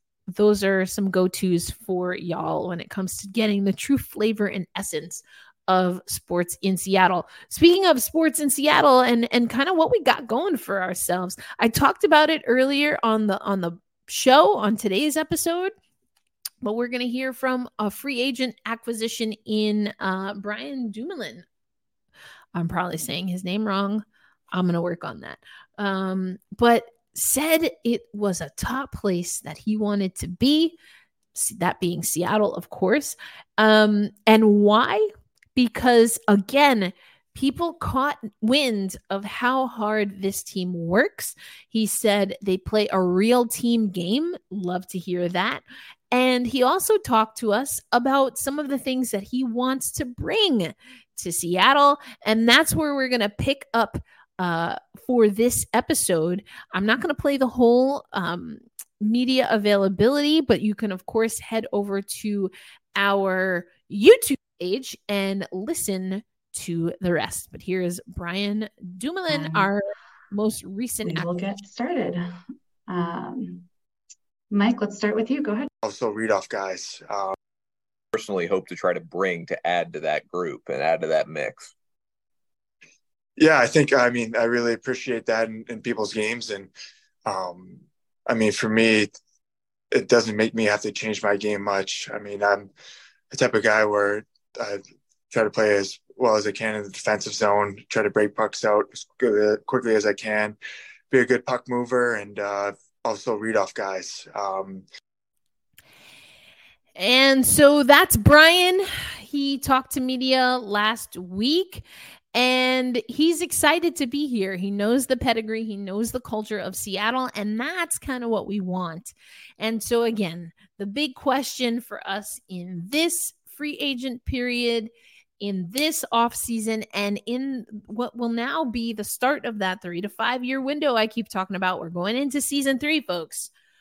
those are some go tos for y'all when it comes to getting the true flavor and essence of sports in Seattle. Speaking of sports in Seattle and and kind of what we got going for ourselves. I talked about it earlier on the on the show on today's episode but we're going to hear from a free agent acquisition in uh, Brian Dumoulin. I'm probably saying his name wrong. I'm going to work on that. Um, but said it was a top place that he wanted to be, that being Seattle, of course. Um, and why? Because again, people caught wind of how hard this team works. He said they play a real team game. Love to hear that. And he also talked to us about some of the things that he wants to bring to Seattle. And that's where we're going to pick up uh, for this episode. I'm not going to play the whole um, media availability, but you can, of course, head over to our YouTube page and listen to the rest. But here is Brian Dumoulin, um, our most recent. We will get started. Um, Mike, let's start with you. Go ahead. Also, read off guys. Um, personally hope to try to bring to add to that group and add to that mix. Yeah, I think I mean I really appreciate that in, in people's games, and um, I mean for me, it doesn't make me have to change my game much. I mean I'm the type of guy where I try to play as well as I can in the defensive zone, try to break pucks out as quickly as I can, be a good puck mover, and uh, also read off guys. Um, and so that's Brian. He talked to media last week and he's excited to be here. He knows the pedigree, he knows the culture of Seattle, and that's kind of what we want. And so, again, the big question for us in this free agent period, in this offseason, and in what will now be the start of that three to five year window I keep talking about, we're going into season three, folks.